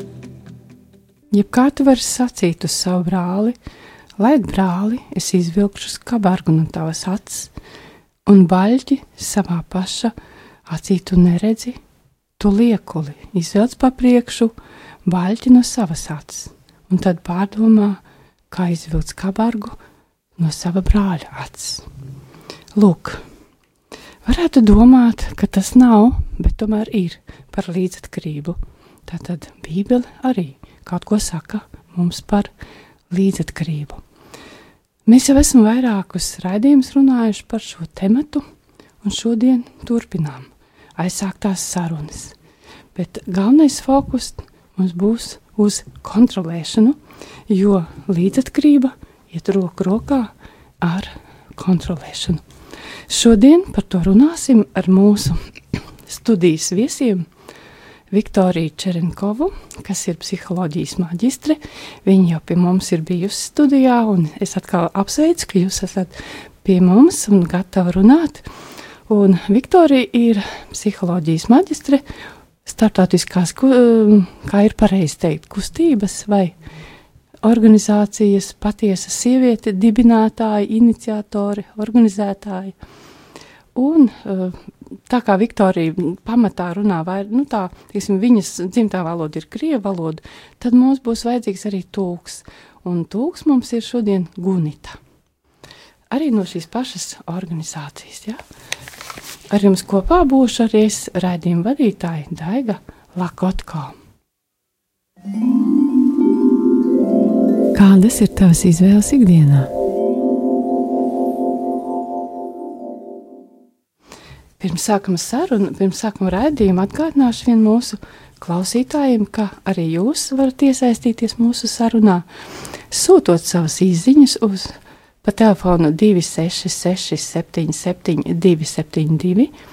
Jebkā tu vari sacīt uz savu brāli, lai brāli es izvilkšu skarbāru no tavas acis, un baļķi savā paša acī tu neredzi, tu liekuli izvelc pa priekšu, baļķi no savas acis, un tad pārdomā, kā izvilkt skarbāru no sava brāļa acis. Lūk, Varētu domāt, ka tas nav, bet tomēr ir par līdzatkarību. Tātad Bībele arī kaut ko saka mums par līdzatkarību. Mēs jau esam vairākus raidījumus runājuši par šo tematu, un šodien turpinām aizsāktās sarunas. Bet galvenais fokus mums būs uz kontrolēšanu, jo līdzatkarība iet roku rokā ar kontrolēšanu. Šodien par to runāsim ar mūsu studijas viesiem. Viktoriju Čerenkovu, kas ir psiholoģijas maģistre. Viņa jau pie mums ir bijusi studijā, un es atkal apsveicu, ka jūs esat pie mums un gatavi runāt. Un Viktorija ir psiholoģijas maģistre starptautiskās, kā ir pareizi teikt, kustības vai organizācijas patiesa sieviete, dibinātāja, iniciatore, organizētāja. Un, eh, tā kā Viktorija pamatā runā, vai, nu tā, tiksim, viņas dzimtā valoda ir krievu valoda, tad mums būs vajadzīgs arī tūks. Un tūks mums ir šodien Gunita. Arī no šīs pašas organizācijas. Ja? Ar jums kopā būšu arī es raidījumu vadītāja Daiga Lakotko. Mm. Kādas ir tavas izvēles ikdienā? Pirms sākam sarunu, pirms sākam raidījumu, atgādināšu vien mūsu klausītājiem, ka arī jūs varat iesaistīties mūsu sarunā, sūtot savas izziņas uz pa telefonu 266 77 272